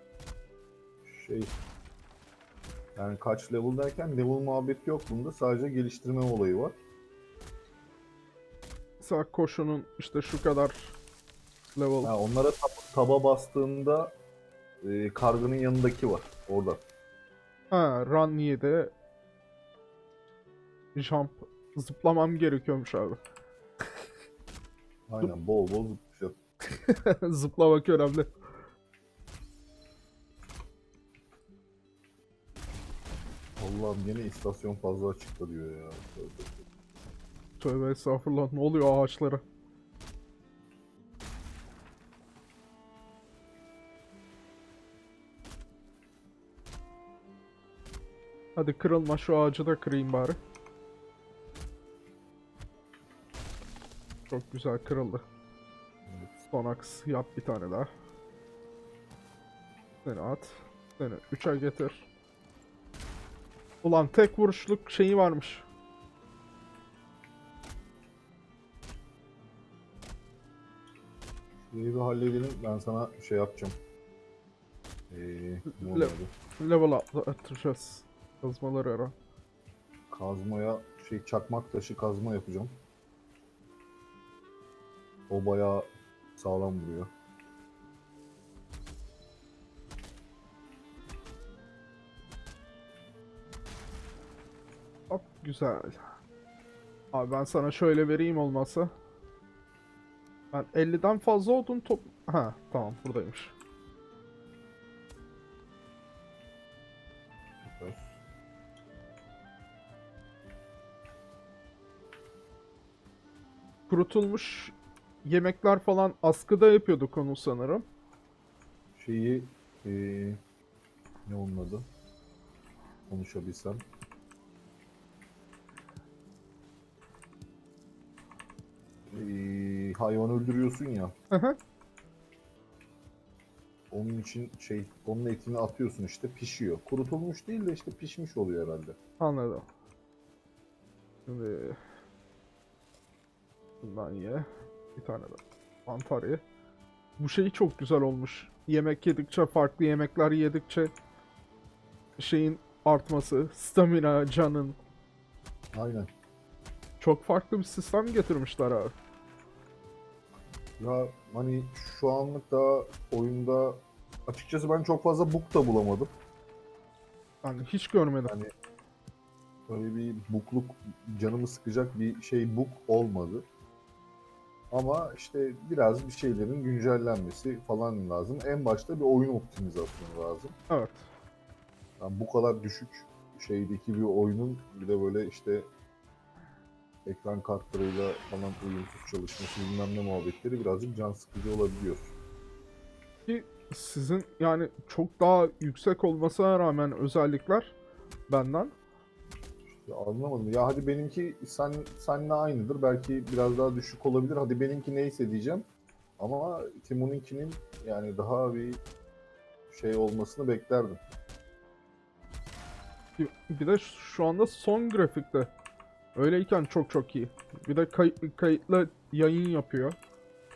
Şey yani kaç level derken level muhabbeti yok bunda. Sadece geliştirme olayı var. Mesela koşunun işte şu kadar level Ha, onlara tab- taba bastığında e, kargının yanındaki var. Orada. Ha, run 7 jump zıplamam gerekiyormuş abi. Aynen bol bol zıplayacak. Zıplamak önemli. Allah'ım yine istasyon fazla açıkta diyor ya. Tövbe. Tövbe estağfurullah ne oluyor ağaçlara? Hadi kırılma şu ağacı da kırayım bari. Çok güzel kırıldı. Sonax yap bir tane daha. Seni at. Seni 3'e getir. Ulan tek vuruşluk şeyi varmış. Şurayı bir halledelim. Ben sana şey yapacağım. Ee, ne Le-? Level atlayacağız. Kazmaları ara. Kazmaya şey çakmak taşı kazma yapacağım. O bayağı sağlam vuruyor. Hop güzel. Abi ben sana şöyle vereyim olmazsa. Ben 50'den fazla odun top... Ha tamam buradaymış. Kurutulmuş yemekler falan askıda yapıyorduk onu sanırım. Şeyi ee, ne onun adı? Konuşabilsem. Ee, hayvan öldürüyorsun ya. Hı hı. Onun için şey, onun etini atıyorsun işte pişiyor. Kurutulmuş değil de işte pişmiş oluyor herhalde. Anladım. Şimdi... Bundan ye. Bir tane de mantar ye. Bu şey çok güzel olmuş. Yemek yedikçe, farklı yemekler yedikçe şeyin artması, stamina, canın. Aynen. Çok farklı bir sistem getirmişler abi. Ya hani şu anlık daha oyunda açıkçası ben çok fazla bug da bulamadım. Yani hiç görmedim. Yani böyle bir bukluk canımı sıkacak bir şey bug olmadı. Ama işte biraz bir şeylerin güncellenmesi falan lazım. En başta bir oyun optimizasyonu lazım. Evet. Yani bu kadar düşük şeydeki bir oyunun bir de böyle işte ekran kartlarıyla falan uyumsuz çalışması bilmem ne muhabbetleri birazcık can sıkıcı olabiliyor. Ki sizin yani çok daha yüksek olmasına rağmen özellikler benden Ya anlamadım. Ya hadi benimki sen senle aynıdır. Belki biraz daha düşük olabilir. Hadi benimki neyse diyeceğim. Ama Timon'inkinin yani daha bir şey olmasını beklerdim. Bir de şu anda son grafikte. Öyleyken çok çok iyi. Bir de kayıt, kayıtlı yayın yapıyor.